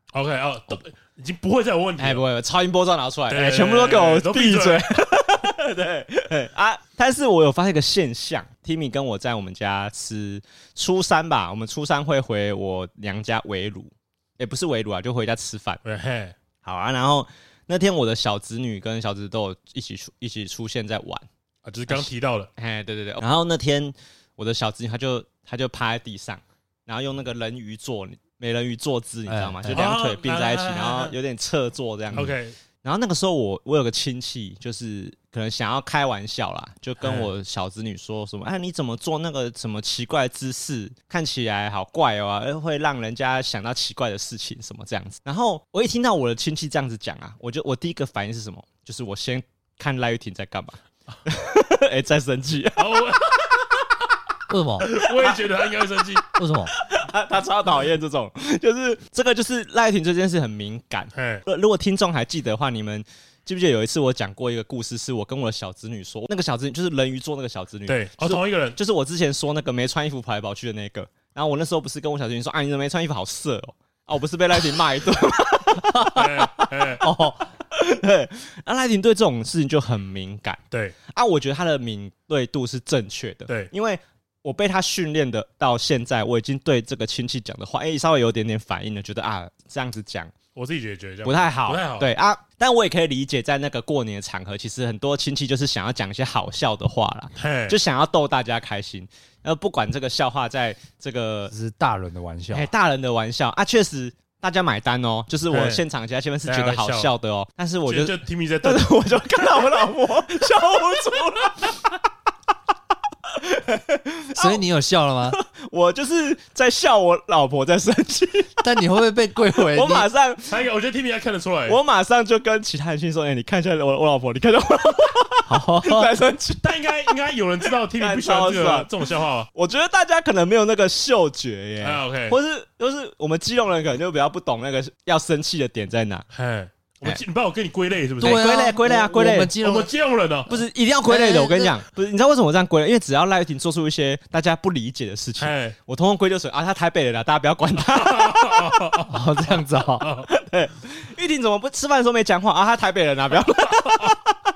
OK 哦，都已经不会再有问题哎、了。不会，超音波照拿出来，对哎、全部都给我都闭闭嘴。嘴 对对啊，但是我有发现一个现象，Timmy 跟我在我们家吃初三吧，我们初三会回我娘家围炉，也、不是围炉啊，就回家吃饭。哎嘿，好啊，然后那天我的小侄女跟小侄子都有一起出一起出现在玩，啊，就是刚提到的，哎，对对对，然后那天我的小侄女她就她就趴在地上，然后用那个人鱼坐，美人鱼坐姿，你知道吗？哎就两腿并在一起，哦然后有点侧坐这样子。 OK，然后那个时候我我有个亲戚，就是可能想要开玩笑啦，就跟我小侄女说什么：“哎，你怎么做那个什么奇怪的姿势？看起来好怪哦、啊，呃会让人家想到奇怪的事情什么这样子。”然后我一听到我的亲戚这样子讲啊，我就我第一个反应是什么？就是我先看赖玉婷在干嘛。哎，再生气， 然后我为什么？我也觉得他应该会生 气。为什么？他他超讨厌这种，就是这个就是赖廷这件事很敏感。哎，如如果听众还记得的话，你们记不记得有一次我讲过一个故事，是我跟我的小侄女说，那个小侄女就是人鱼座那个小侄女，对，哦，就是同一个人，就是我之前说那个没穿衣服跑来跑去的那个，然后我那时候不是跟我小侄女说啊，你怎么没穿衣服好色哦，啊，我不是被 赖廷骂一顿吗，哎哎， 哦，对，啊，赖廷对这种事情就很敏感对啊，我觉得他的敏锐度是正确的，对因为我被他训练的到现在，我已经对这个亲戚讲的话，哎、稍微有点点反应了，觉得啊这样子讲我自己也觉得这样不太好，不太好。对啊，但我也可以理解，在那个过年的场合，其实很多亲戚就是想要讲一些好笑的话啦。嘿，就想要逗大家开心，呃，不管这个笑话在这个这是大人的玩笑哎、。大人的玩笑啊，确实大家买单哦，就是我哎现场其他前面是大家觉得会好笑笑的哦，但是我觉就得，就 Timmy 在瞪 但，是我就看到我老婆笑不出来，所以哦你有笑了吗？我就是在笑我老婆在生 气，但你会不会被归哎为 我马你？上他应该我觉得 Timmy 还看得出来，我马上就跟其他人去说，哎、你看一下我我老婆，你看一下我老 婆在生气。但应该应该有人知道 Timmy 不喜欢这 超个爽这种笑话吧？我觉得大家可能没有那个嗅觉耶，哎，OK，或是就是我们基隆人可能就比较不懂那个要生气的点在哪。嘿，我们哎你帮我给你归类是不是？对啊归类归类啊我归类我们金我融们金融人哦，不是一定要归类哎的，我跟你讲，不是，你知道为什么我这样归类？因为只要赖玉婷做出一些大家不理解的事情，哎，我通通归咎成啊，他台北人啦，大家不要管 他。哦这样子哦，玉婷怎么不吃饭的时候没讲话啊？他台北人啦，不要管。